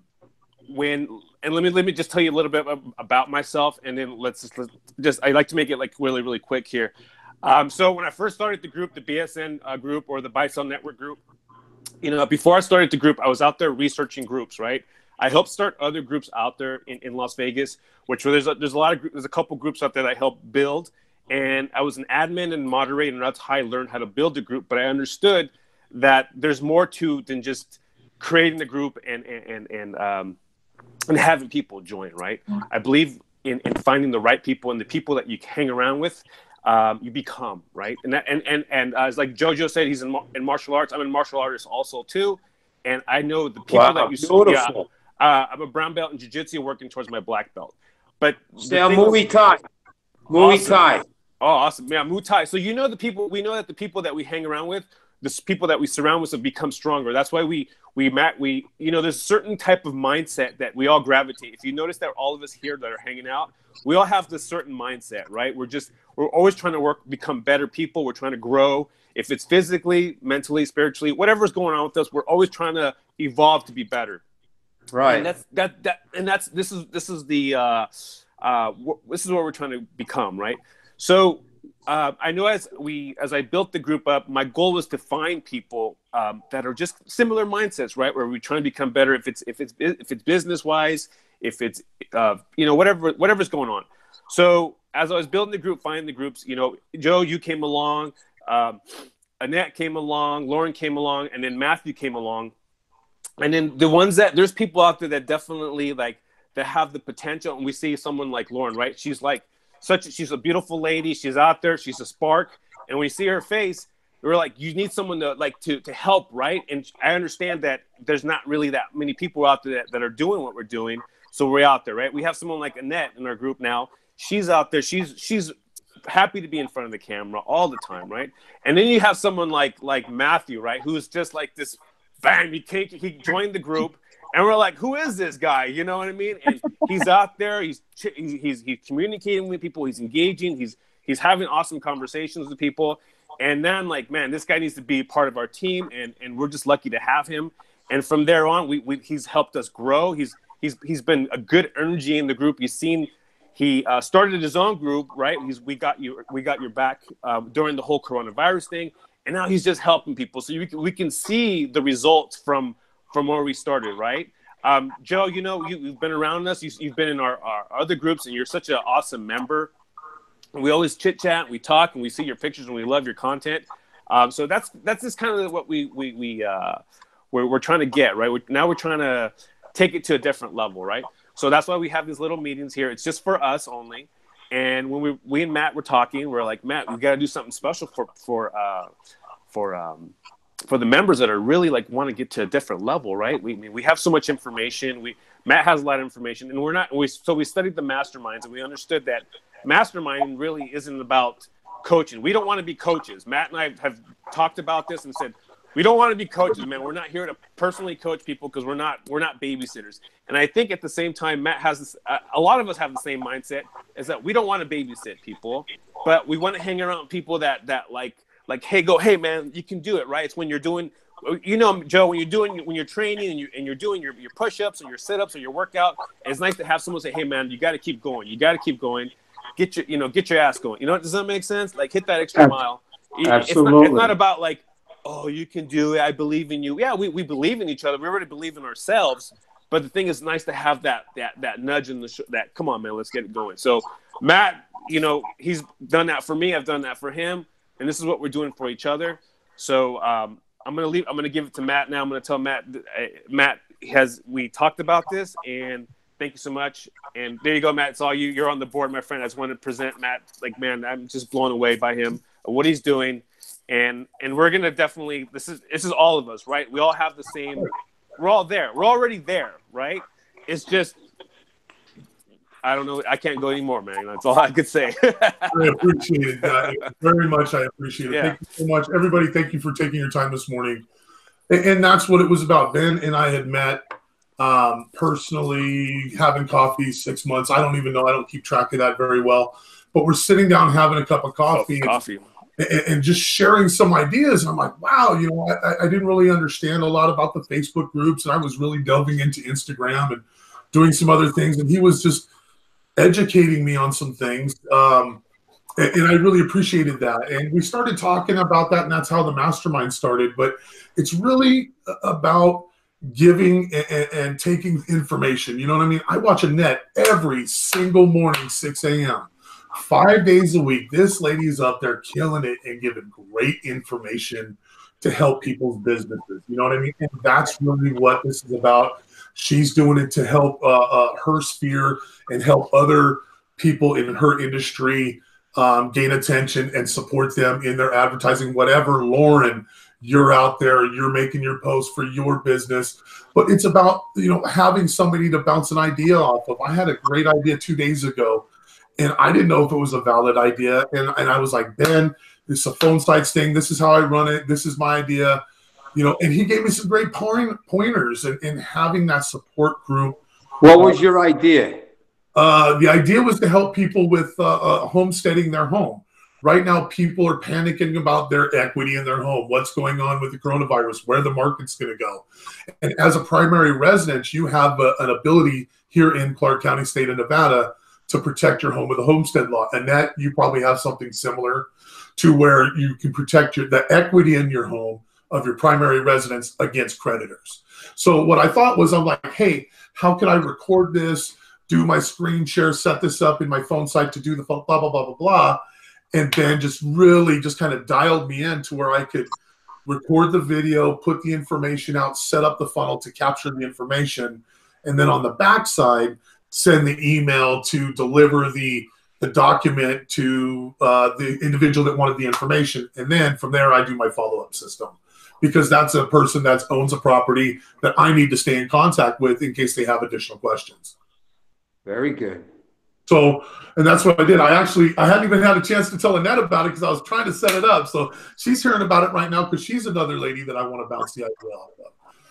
when and let me let me just tell you a little bit about myself, and then let's just, let's just I like to make it like really really quick here. Um, so when I first started the group, the BSN uh, group or the Buy Sell Network group, you know, before I started the group, I was out there researching groups, right? I helped start other groups out there in, in Las Vegas, which there's a, there's a lot of there's a couple groups out there that I helped build, and I was an admin and moderator, and that's how I learned how to build a group. But I understood that there's more to than just creating the group and and and, and um, and having people join, right? I believe in, in finding the right people and the people that you hang around with, um, you become, right? And that, and and and uh, as like Jojo said, he's in, in martial arts. I'm in martial arts also too, and I know the people wow, that you see. Yeah, uh, I'm a brown belt in jiu-jitsu, working towards my black belt. But on Muay Thai. Muay awesome. Thai. Oh, awesome! Yeah, Muay Thai. So you know the people. We know that the people that we hang around with, the people that we surround with, have become stronger. That's why we we met we you know there's a certain type of mindset that we all gravitate. If you notice that all of us here that are hanging out we all have this certain mindset right? We're just we're always trying to work become better people. We're trying to grow. If it's physically mentally spiritually whatever's going on with us we're always trying to evolve to be better. Right. And that's that that and that's this is this is the uh uh this is what we're trying to become right? So uh, I know as we as I built the group up, my goal was to find people um, that are just similar mindsets, right? Where we're trying to become better. If it's if it's if it's business wise, if it's uh, you know whatever whatever's going on. So as I was building the group, finding the groups, you know, Joe, you came along, um, Annette came along, Lauren came along, and then Matthew came along, and then the ones that there's people out there that definitely like that have the potential, and we see someone like Lauren, right? She's like such a, she's a beautiful lady. She's out there. She's a spark. And when you see her face, we're like, you need someone to like to to help, right? And I understand that there's not really that many people out there that, that are doing what we're doing. So we're out there, right? We have someone like Annette in our group now. She's out there. She's she's happy to be in front of the camera all the time, right? And then you have someone like like Matthew, right? Who's just like this bam, he came, he joined the group and we're like, who is this guy? You know what I mean? And he's out there. He's he's he's communicating with people. He's engaging. He's he's having awesome conversations with people. And then like, man, this guy needs to be part of our team, and and we're just lucky to have him. And from there on, we, we he's helped us grow. He's he's he's been a good energy in the group. You've seen he uh, started his own group, right? He's we got you we got your back uh, during the whole coronavirus thing, and now he's just helping people. So you, we can see the results from from where we started, right? Um, Joe, you know, you, have been around us. You, have been in our, our, other groups, and you're such an awesome member. We always chit chat, we talk, and we see your pictures, and we love your content. Um, so that's that's just kind of what we we we uh, we're, we're trying to get right. we now we're trying to take it to a different level, right? So that's why we have these little meetings here. It's just for us only. And when we we and Matt were talking, we're like, Matt, we got to do something special for for uh, for um, for the members that are really like want to get to a different level, right? We we have so much information. We Matt has a lot of information, and we're not. We so we studied the masterminds, and we understood that mastermind really isn't about coaching. We don't want to be coaches. Matt and I have talked about this and said we don't want to be coaches, man. We're not here to personally coach people because we're not we're not babysitters. And I think at the same time, Matt has this. A lot of us have the same mindset: is that we don't want to babysit people, but we want to hang around people that that like like, hey, go, hey, man, you can do it, right? It's when you're doing, you know, Joe, when you're doing, when you're training and, you, and you're doing your, your push-ups or your sit-ups or your workout, it's nice to have someone say, hey, man, you got to keep going. You got to keep going. Get your, you know, get your ass going. You know, does that make sense? Like, hit that extra mile. Absolutely. It's not, it's not about like, oh, you can do it. I believe in you. Yeah, we, we believe in each other. We already believe in ourselves. But the thing is, nice to have that that that nudge in the sh- that. Come on, man, let's get it going. So Matt, you know, he's done that for me. I've done that for him and this is what we're doing for each other. So um, I'm gonna leave. I'm gonna give it to Matt now. I'm gonna tell Matt. Uh, Matt has we talked about this, and thank you so much. And there you go, Matt. It's all you. You're on the board, my friend. I just wanted to present Matt. Like, man, I'm just blown away by him, what he's doing, and and we're gonna definitely. This is this is all of us, right? We all have the same. We're all there. We're already there, right? It's just I don't know. I can't go anymore, man. That's all I could say. I appreciate it uh, very much. I appreciate it. Yeah. Thank you so much, everybody. Thank you for taking your time this morning. And, and that's what it was about. Ben and I had met um, personally, having coffee six months. I don't even know. I don't keep track of that very well. But we're sitting down having a cup of coffee. Oh, coffee. and, and, just sharing some ideas. And I'm like, wow, you know, I, I didn't really understand a lot about the Facebook groups, and I was really delving into Instagram and doing some other things. And he was just educating me on some things. Um, and, and I really appreciated that. And we started talking about that, and that's how the mastermind started. But it's really about giving and, and, taking information. You know what I mean? I watch Annette every single morning, 6 a.m five days a week. This lady is up there killing it and giving great information to help people's businesses. You know what I mean? And that's really what this is about. She's doing it to help uh, uh, her sphere and help other people in her industry um, gain attention and support them in their advertising. Whatever, Lauren, you're out there, you're making your post for your business, but it's about you know having somebody to bounce an idea off of. I had a great idea two days ago and I didn't know if it was a valid idea. And, and I was like, Ben, this is a phone sites thing. This is how I run it. This is my idea. You know, and he gave me some great point, pointers and, and having that support group. What was your idea? Uh, the idea was to help people with uh, uh, homesteading their home. Right now, people are panicking about their equity in their home. What's going on with the coronavirus? Where the market's going to go? And as a primary resident, you have a, an ability here in Clark County, state of Nevada, to protect your home with a homestead law. And that you probably have something similar to where you can protect your the equity in your home of your primary residence against creditors. So what I thought was I'm like, hey, how can I record this, do my screen share, set this up in my phone site to do the blah blah blah blah blah, and then just really just kind of dialed me in to where I could record the video, put the information out, set up the funnel to capture the information, and then on the backside send the email to deliver the the document to uh, the individual that wanted the information, and then from there I do my follow up system because that's a person that owns a property that I need to stay in contact with in case they have additional questions. Very good. So, and that's what I did. I actually I hadn't even had a chance to tell Annette about it because I was trying to set it up. So she's hearing about it right now because she's another lady that I want to bounce the idea off of.